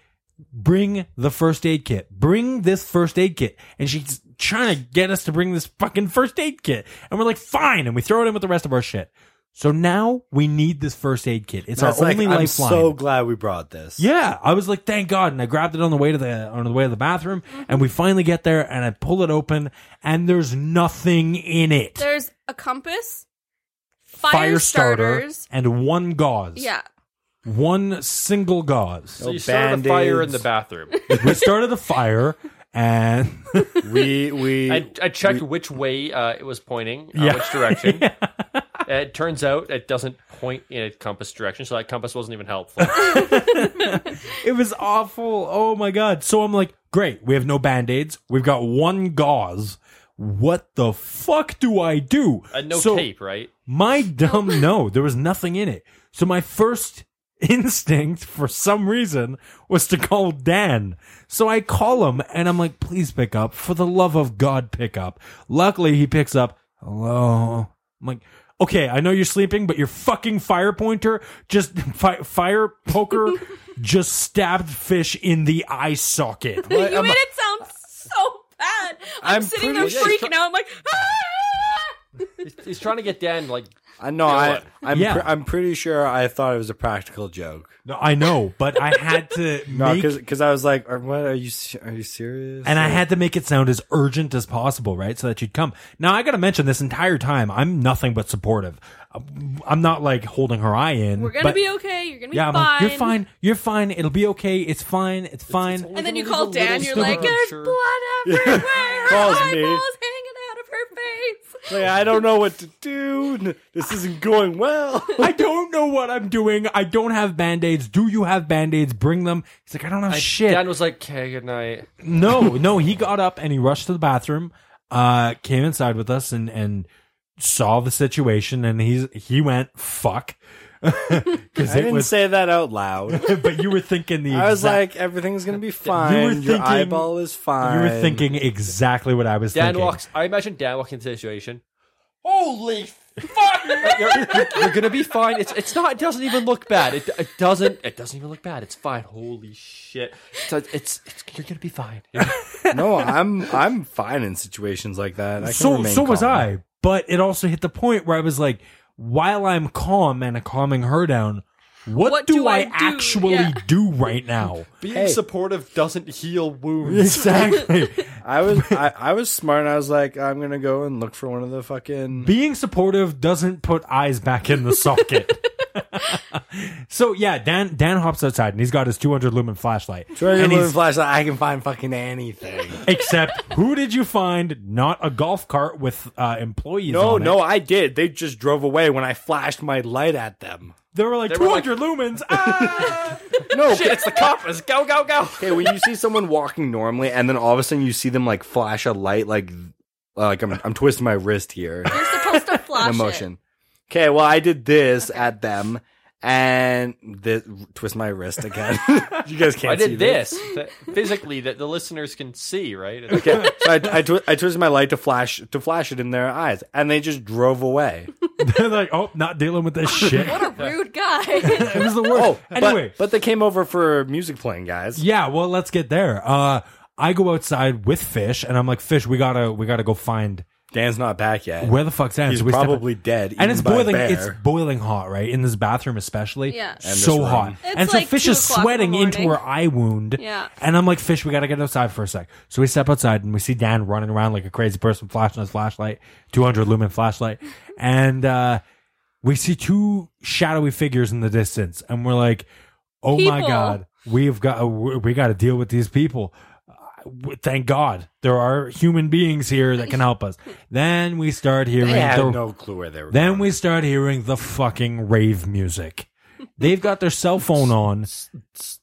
bring the first aid kit. Bring this first aid kit. And she's trying to get us to bring this fucking first aid kit. And we're like, fine. And we throw it in with the rest of our shit. So now we need this first aid kit. It's I was our like, only I'm lifeline. so glad we brought this. Yeah, I was like, thank God, and I grabbed it on the way to the on the way to the bathroom, and we finally get there, and I pull it open, and there's nothing in it. There's a compass, fire, fire starter starters. and one gauze. Yeah. One single gauze. So you started a fire in the bathroom. we started a fire and we we I, I checked which way uh, it was pointing, uh, Yeah. which direction. Uh, It turns out it doesn't point in a compass direction, so that compass wasn't even helpful. it was awful. Oh my god. So I'm like, great, we have no band-aids. We've got one gauze. What the fuck do I do? And Uh, no So- tape, right? My dumb no, there was nothing in it. So my first instinct for some reason was to call Dan. So I call him and I'm like, please pick up. For the love of God, pick up. Luckily he picks up. Hello. I'm like, okay, I know you're sleeping, but your fucking fire pointer just fi- fire poker just stabbed fish in the eye socket. But You I'm- made it sound so bad. I'm, I'm sitting there pretty- yeah, he's freaking out. I'm like, ah! He's, he's trying to get Dan like I know. I, what? I'm. Yeah. Pre- I'm pretty sure. I thought it was a practical joke. No, I know, but I had to No, make because I was like, "Are- "What are you? se- Are you serious?" And I Like, had to make it sound as urgent as possible, right? So that you'd come. Now I got to mention this entire time, I'm nothing but supportive. Uh, I'm not like holding her eye in. We're gonna but- be okay. You're gonna be Yeah, I'm fine. like, you're fine. You're fine. It'll be okay. It's fine. It's fine. And then you call Dan. You're like, sliver of there's shirt. blood everywhere. Her Calls eyeballs me. hanging out of her face. Like, I don't know what to do. This isn't going well. I don't know what I'm doing. I don't have band aids. Do you have band aids? Bring them. He's like, I don't have shit. Dan was like, okay, good night. no, no. He got up and he rushed to the bathroom. Uh, came inside with us and and saw the situation. And he's he went fuck because I it didn't was. say that out loud. but you were thinking the. I was exact- like, everything's gonna be fine. Your thinking- eyeball is fine. you were thinking exactly what I was Dan thinking. walks. I imagine Dan walking into the situation. Holy Like, you're, you're- you're gonna be fine. It's it's not. It doesn't even look bad. It, it doesn't. It doesn't even look bad. It's fine. Holy shit. So it's, it's you're gonna be fine. no, I'm I'm fine in situations like that. I can so remain so was calm. I, but it also hit the point where I was like, while I'm calm and calming her down, what, What do, do I, I do? actually Yeah. do right now? Being Hey. supportive doesn't heal wounds. exactly. I was I, I was smart. And I was like, I'm gonna go and look for one of the fucking. Being supportive doesn't put eyes back in the socket. so yeah, Dan Dan hops outside and he's got his 200 lumen flashlight. Treasure and Moon he's, flashlight. I can find fucking anything. except who did you find? Not a golf cart with uh, employees. No, on it. no, I did. They just drove away when I flashed my light at them. There were like were 200 lumens. Ah! No, Shit, it's the coppers. Go, go, go. okay. When you see someone walking normally, and then all of a sudden you see them like flash a light, like like I'm I'm twisting my wrist here You're supposed to in Oh, flash it. emotion. Okay, well I did this at them, and this twist my wrist again. you guys can't. I see did this That- physically that the listeners can see, right? Okay. Okay, so I I, twi- I twisted my light to flash to flash it in their eyes, and they just drove away. They're like, oh, not dealing with this shit. What a rude guy. it was the worst. Oh, anyway, but, but they came over for music playing, guys. Yeah, well, let's get there. Uh, I go outside with Fish, and I'm like, Fish, we gotta, we gotta go find Dan's not back yet. where the fuck's Dan. He's So we step- probably dead, and it's eaten by a boiling. bear. It's boiling hot, right? In this bathroom, especially. Yeah. And this so room. hot. It's and so like Fish 2 is o'clock in the sweating into morning. her eye wound. Yeah. And I'm like, Fish, we gotta get outside for a sec. So we step outside, and we see Dan running around like a crazy person, flashing his flashlight, 200 lumen flashlight, and uh, we see two shadowy figures in the distance, and we're like, oh my People. god we've got uh, we got to deal with these people Uh, w- thank god there are human beings here that can help us then we start hearing I had the, no clue where they were. then going. we start hearing the fucking rave music they've got their cell phone on